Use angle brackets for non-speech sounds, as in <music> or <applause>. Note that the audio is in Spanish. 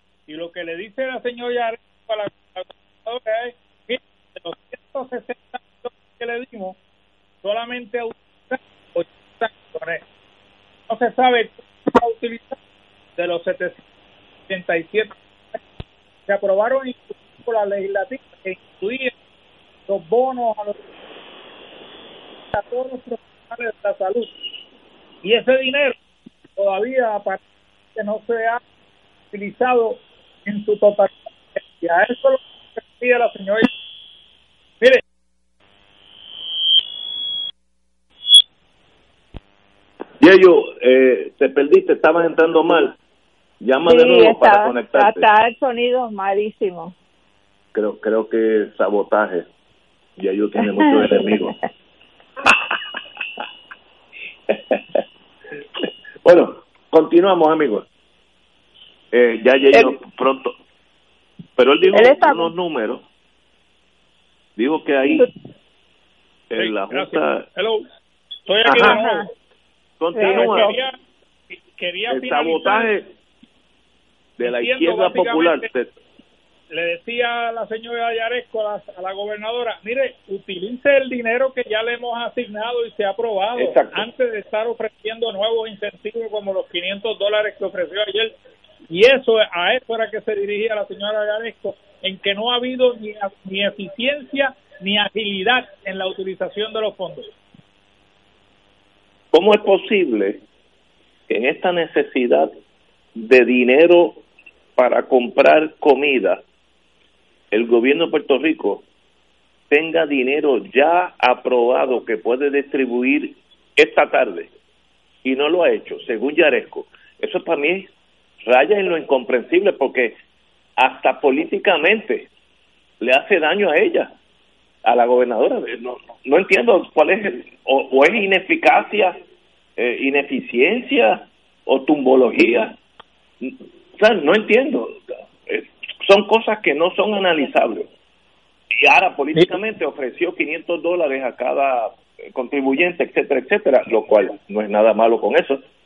Y lo que le dice la señora a la de los 160 millones que le dimos, solamente a 80 millones. No se sabe cómo va a utilizar de los 787 se aprobaron por la legislativa que incluía los bonos a, los, a todos los profesionales de la salud. Y ese dinero todavía que no se ha utilizado en su totalidad. Y a eso lo que pide la señora. Mire. Yello, eh, te perdiste, estabas entrando mal. Llama de nuevo para conectarte. Está el sonido malísimo. Creo, creo que sabotaje. Ya yo tiene muchos <laughs> enemigos. <laughs> bueno, continuamos, amigos. Eh, ya llegó pronto. Pero él dijo unos números. Dijo que ahí en la Junta. Hello. Estoy aquí de nuevo. Continúa. Quería, quería el sabotaje de la izquierda popular. Le decía a la señora Yaresco, a la, a la, gobernadora, mire, utilice el dinero que ya le hemos asignado y se ha aprobado Exacto. antes de estar ofreciendo nuevos incentivos como los 500 dólares que ofreció ayer. Y eso, a eso era que se dirigía la señora Yaresco, en que no ha habido ni, ni eficiencia ni agilidad en la utilización de los fondos. ¿Cómo es posible que en esta necesidad de dinero para comprar comida, el gobierno de Puerto Rico tenga dinero ya aprobado que puede distribuir esta tarde y no lo ha hecho, según Yaresco. Eso para mí raya en lo incomprensible porque hasta políticamente le hace daño a ella, a la gobernadora. No, no entiendo cuál es, o, o es ineficacia eh, ineficiencia o tumbología. O sea, no entiendo. Eh, son cosas que no son analizables. Y ahora políticamente ofreció 500 dólares a cada contribuyente, etcétera, etcétera, lo cual no es nada malo con eso.